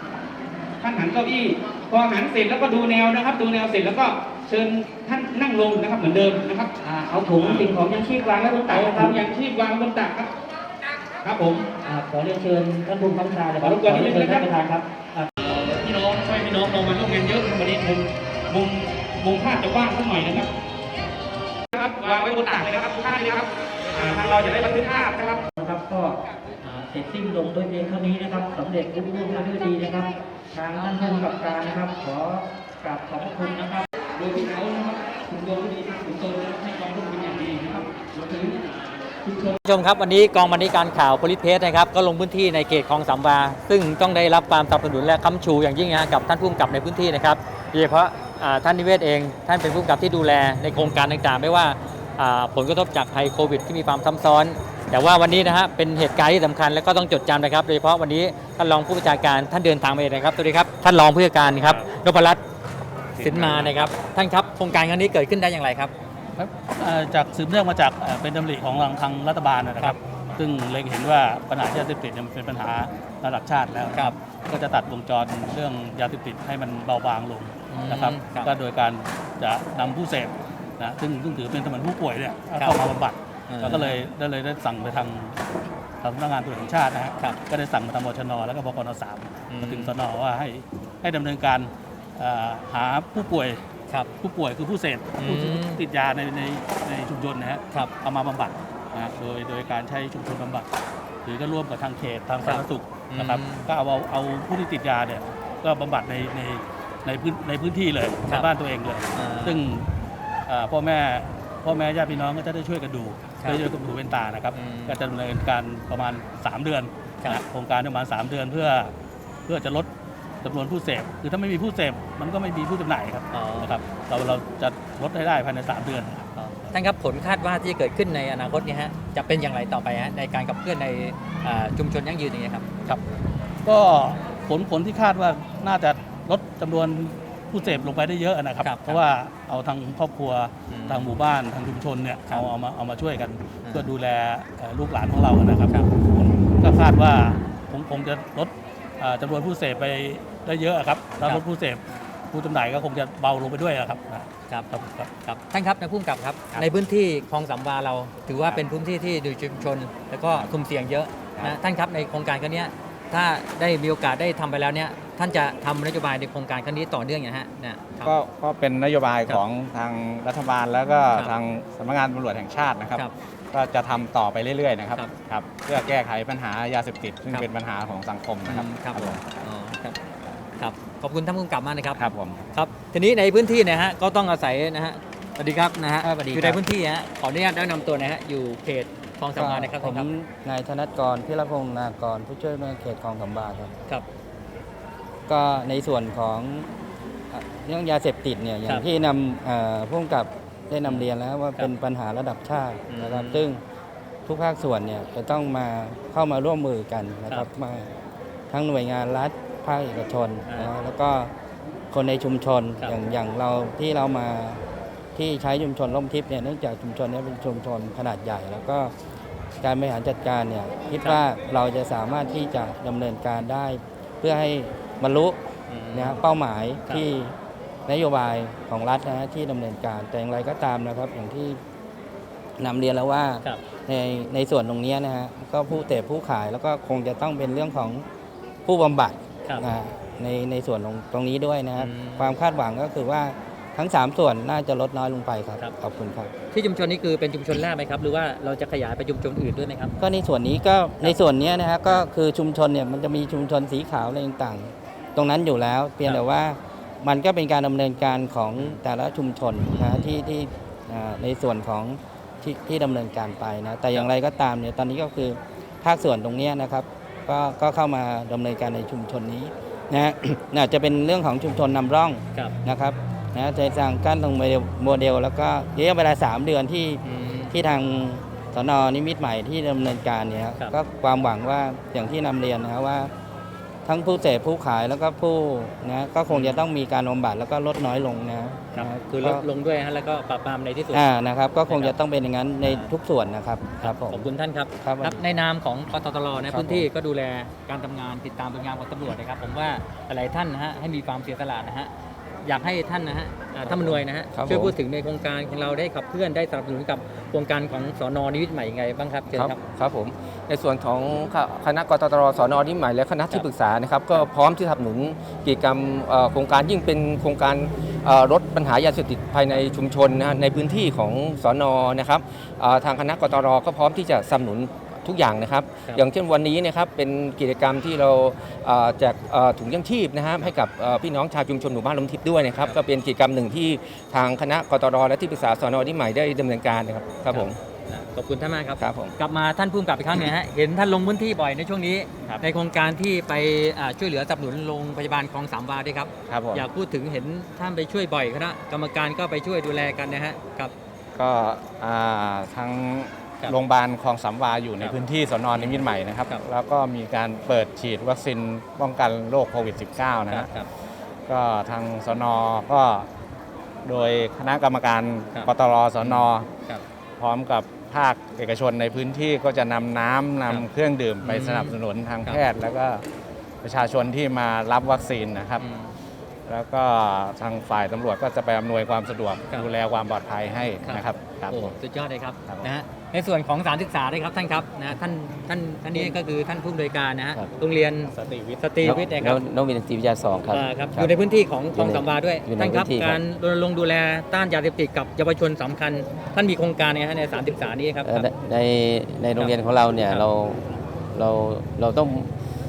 ท่านหันเก้าอี้พอหันเสร็จแล้วก็ดูแนวนะครับ ดูแนวเสร็จแล้วก็ เชิญท่านนั่งลงนะครับเหมือนเดิมนะครับอ่าเอาถุงสิ่งของยังชีพวางไว้บนตัเอากนะคถุรับงยังชีพวางบนตักครับ ครับผม อ่าขอเรียนเชิญท่านผู้บังคับบัญชาเลยครับขอรบกขวนอนิเรีดยนนึเชิงญนะครับท่านประธานครับอ่า พี่น้องช่วยพี่น้องลงมาร่วมงานเยอะวันนี้มุมมุมมุมภาพจะว่างสักหน่อยนะครับครับวางไว้บนตักเลยนะครับทุกท่านเลยครับอ่าทางเราจะได้บันทึกภาพนะครับ นะครับก็อ่าเสร็จสิ้นลงด้วยเพียงเท่านี้นะครับสำเร็จรุ่ร่วงมาด้วยดีนะครับ ทางท่านผู้กำกับการนะครับ ขอกราบขอบพระคุณนะครับ โดยที่เขานะครับคุณโดดีคุณโดนให้ความร่วมมือเป็นอย่างดีนะครับรวมถึงชุมชนผู้ชมครับวันนี้กองบรรณาธิการข่าวโพลิเพสนะครับก็ลงพื้นที่ในเขตคลองสามวา ซึ่งต้องได้รับความสนับสนุนและค้ำชูอย่างยิ่งนะกับท่านผู้กำกับในพื้นที่นะครับโดยเฉพาะท่านนิเวศเองท่านเป็นผู้กำกับที่ดูแลในโครงการต่างๆ ไม่ว่าผลกระทบจากภัยโควิด ที่มีความซ้ำซ้อน แต่ว่าวันนี้นะฮะเป็นเหตุการณ์ที่สำคัญและก็ต้องจดจำนะครับ โดยเฉพาะวันนี้ท่านรองผู้บัญชาการท่านเดินทางมาเองนะครับสวัสดีครับท่านรองผู้จัดการครับนพรัตน์ สินมานะครับท่านครับโครงการครั้งนี้เกิดขึ้นได้อย่างไรครับครับเอ่อจากสืบเนื่องมาจากเอ่อเป็นดำริของทางทางรัฐบาลนะครับซึ่งเล็งเห็นว่าปัญหายาเสพติดเนี่ยมันเป็นปัญหาระดับชาติแล้วครับ ก็จะตัดวงจรเรื่องยาเสพติดให้มันเบาบางลงนะครับ อืมครับก็โดยการจะนำผู้เสพนะซึ่งซึ่งถือเป็นเสมือนผู้ป่วยเนี่ยครับเข้ามาบำบัดอืมแล้วก็เลยได้เลยได้สั่งไปทางทางสำนักงานตรวจแห่งชาตินะฮะครับก็ได้สั่งมาทางบชนแล้วก็บกนสามอืม มาถึงสนว่าให้ให้ดำเนินการเอ่อ หาผู้ป่วยครับผู้ป่วยคือผู้เสพอืมผู้ที่ติดยาในในในชุมชนนะฮะครับเอามาบำบัดนะฮะโดยโดยการใช้ชุมชนบำบัด หรือก็ร่วมกับทางเขตทางสาธารณสุขนะครับอืมก็เอาเอาเอาผู้ที่ติดยาเนี่ยก็บำบัดในในในพื้นในพื้นที่เลยครัในบบ้านตัวเองเลยอ่าซึ่งเอ่อพ่อแม่พ่อแม่ญาติพี่น้องก็จะได้ช่วยกันดูครับได้ช่วยกันดูเป็นตานะครับอืมก็จะดำเนินการประมาณ 3 เดือนครับนะโครงการประมาณ 3 เดือนเพื่อเพื่อจะลด จำนวนผู้เสพคือถ้าไม่มีผู้เสพมันก็ไม่มีผู้จำหน่ายครับอ๋อ นะครับเราเราจะลดให้ได้ภายใน 3 เดือนนะครับท่านครับผลคาดว่าที่จะเกิดขึ้นในอนาคตเนี่ยฮะจะเป็นอย่างไรต่อไปฮะในการขับเคลื่อนในอ่าชุมชนยั่งยืนอย่างเงี้ยครับครับ ก็ผลผลที่คาดว่าน่าจะลดจำนวนผู้เสพลงไปได้เยอะนะครับ ครับเพราะว่าเอาทางครอบครัวอืมทางหมู่บ้านทางชุมชนเนี่ยครับเอาเอามาเอามาช่วยกันอืมเพื่อดูแลเอ่อลูกหลานของเรานะครับครับก็คาดว่าคงคงจะลดเอ่อจำนวนผู้เสพไป ได้เยอะครับถ้าครับลดผู้เสพผู้จำหน่ายก็คงจะเบาลงไปด้วยนะครับนะครับครับครับ ครับท่านครับในผู้กำกับครับ ครับในพื้นที่คลองสามวาเรา ถือว่าครับเป็นพื้นที่ที่ดูชุมชน แล้วก็สุ่มเสี่ยงเยอะนะท่านครับในโครงการครั้งเนี้ยถ้าได้มีโอกาสได้ทำไปแล้วเนี่ยท่านจะทำนโยบายในโครงการครั้งนี้ต่อเนื่องอย่างฮะเนี่ยครับ ก็ก็เป็นนโยบายของทางรัฐบาลแล้วก็ครับทางสำนักงานตำรวจแห่งชาตินะครับ ครับก็จะทำต่อไปเรื่อยๆนะครับครับ ครับเพื่อแก้ไขปัญหายาเสพติดซึ่งครับ เป็นปัญหาของสังคมนะครับ อืมครับผมอ๋อครับ ครับขอบคุณท่านผู้กำกับมากนะครับครับผม ครับทีนี้ในพื้นที่นะฮะก็ต้องอาศัยนะฮะสวัสดีครับนะฮะครับสวัสดีอยู่ในครับพื้นที่ฮะขออนุญาตแนะนำตัวนะฮะอยู่เขตคลองสามวานะครับผมครับนายธนัทกรพิรพงศ์นากรผู้ช่วยเมืองเขตคลองสำบาครับ ครับ ก็ในส่วนของเอ่อเรื่องยาเสพติดเนี่ยอย่าครังบที่นำเอ่อผู้กำกับได้นำเรียนแล้วว่าครับเป็นปัญหาระดับชาติอืมนะครับซึ่งทุกภาคส่วนเนี่ยจะต้องมาเข้ามาร่วมมือกันนะคครัรับบมาทั้งหน่วยงานรัฐ ภาคเอกชนอ่านนะแล้วก็คนในชุมชนครับ อย่างอย่างเราที่เรามาที่ใช้ชุมชนร่มทิพย์เนี่ยเนื่องจากชุมชนเนี้เป็นชุมชนขนาดใหญ่ แล้วก็การบริหารจัดการเนี่ยคิดว่าเราจะสามารถที่จะดำเนินการได้ เพื่อให้บรรลุ อืม นะฮะเป้าหมายครับ ที่นโยบายของรัฐนะฮะที่ดำเนินการแต่อย่างไรก็ตามนะครับ อย่างที่นำเรียนแล้วว่าครับ ในในส่วนตรงเนี้ยนะฮะก็ผู้เตะผู้ขายแล้วก็คงจะต้องเป็นเรื่องของผู้บำบัด ครับนะฮะในในส่วนตรงตรงนี้ด้วยนะครับ อืมความคาดหวังก็คือว่าทั้ง 3 ส่วนน่าจะลดน้อยลงไปครับครับ ขอบคุณครับ ที่ชุมชนนี้คือเป็นชุมชนแรกไหมครับ หรือว่าเราจะขยายไปชุมชนอื่นด้วยไหมครับ ก็ในส่วนนี้ก็ในส่วนเนี้ยนะฮะก็คือชุมชนเนี่ยมันจะมีชุมชนสีขาวอะไรต่างๆ ตรงนั้นอยู่แล้วเพียงครับแต่ว่ามันก็เป็นการดำเนินการของแต่ละชุมชนนะฮะที่ที่อ่าในส่วนของที่ที่ดำเนินการไปนะแต่อย่างไรก็ตามเนี่ยตอนนี้ก็คือภาคส่วนตรงเนี้ยนะครับ ก็ก็เข้ามาดำเนินการในชุมชนนี้นะฮะอาจจะเป็นเรื่องของชุมชนนำร่องครับ นะครับนะในทางการตรงโมเดลโมเดล แล้วก็ระยะเวลา 3 เดือนที่อืม ที่ทางสนนิมิตใหม่ที่ดำเนินการเนี่ยครับ ก็ความหวังว่าอย่างที่นำเรียนนะครับว่า ทั้งผู้เสพผู้ขายแล้วก็ผู้นะก็คงจะต้องมีการบำบัดแล้วก็ลดน้อยลงนะครับนะคือลดลงด้วยฮะแล้วก็ปราบปรามในที่สุด อ่านะครับ ก็คงนะครับจะต้องเป็นอย่างนั้นในทุกส่วนนะครับครับผม ขอบคุณท่านครับครับครับในนามของกตตรในครับพื้นที่ก็ดูแลการทำงานติดตามผลงานของตำรวจนะครับ ผมว่าหลายๆท่านนะฮะให้มีความเสียสละนะฮะ อยากให้ท่านนะฮะอ่าท่านมนวยนะฮะครับช่วยผมพูดถึงในโครงการของเราได้ขับเคลื่อนได้สนับสนุนกับโครงการของสนนิวิตใหม่ยังไงบ้างครับเชิญครับ ครับครับผมในส่วนของคคณะกตตรสนนิมใหม่และคณะที่ปรึกษานะครับก็พร้อมที่สนับสนุนกิจกรรมเอ่อโครงการยิ่งเป็นโครงการเอ่อลดปัญหายาเสพติดภายในชุมชนนะฮะในพื้นที่ของสนนะครับเอ่อทางคณะกตรก็พร้อมที่จะสนับสนุน ทุกอย่างนะครับครับ อย่างเช่นวันนี้นะครับเป็นกิจกรรมที่เราเอ่อแจกเอ่อถุงยังชีพนะครับให้กับเอ่อพี่น้องชาวชุมชนหมู่บ้านลมทิพย์ด้วยนะครับก็เป็นกิจกรรมหนึ่งที่ทางคณะกตรและที่ปรึกษาสนนิมใหม่ได้ดำเนินการนะครับครับผมอ่าขอบคุณท่านมากครับครับผมกลับมาท่านผู้กำกับอีกครั้งหนึงฮะเห็นท่านลงพื้นที่บ่อยในช่วงนี้ ในโครงการที่ไปอ่าช่วยเหลือสนับสนุนโรงพยาบาลคลองสามวาด้วยครับครับผมอยากพูดถึงเห็นท่านไปช่วยบ่อยคณะกรรมการก็ไปช่วยดูแลกันนะฮะครับก็อ่าทางครับ โรงพยาบาลคลองสามวาอยู่ในครับพื้นที่สนนิมิตรใหม่นะครับครับ แล้วก็มีการเปิดฉีดวัคซีนป้องกันโรคโควิด -19 นะคครัรับบครับก็ทางสนก็โดยคณะกรรมการครับกตรสนครับพร้อมกับภาคเอกชนในพื้นที่ก็จะนำน้ำนำครับเครื่องดื่มไปอืมสนับสนุนทางครับแพทย์ แล้วก็ประชาชนที่มารับวัคซีนนะครับอืม แล้วก็ทางฝ่ายตำรวจก็จะไปอำนวยความสะดวกครับ ดูแลความปลอดภัยให้ครับนะครับครับโอ้ผม สุดยอดเลยครับครับผมนะฮะในส่วนของสถารศึกษาด้วยครับท่านครับนะท่านท่านท่านนี้ก็คือท่านผู้อำนวยการนะฮะครับ โรงเรียนสตรีวิทย์สตรีวิทย์นะครับน้องวินตรีวิทยาสองครับอ่าครับอยู่ในพื้นที่ของคลองอยู่ในสามวาด้วยอยู่ในท่านครับ พื้นที่ครับ การรณรงค์ดูแลต้านยาเสพติดกับเยาวชนสำคัญ ท่านมีโครงการเนี่ยฮะในสถารศึกษานี้ครับ เอ่อในในในโรงเรียนของเราเนี่ยครับเราเราเราต้อง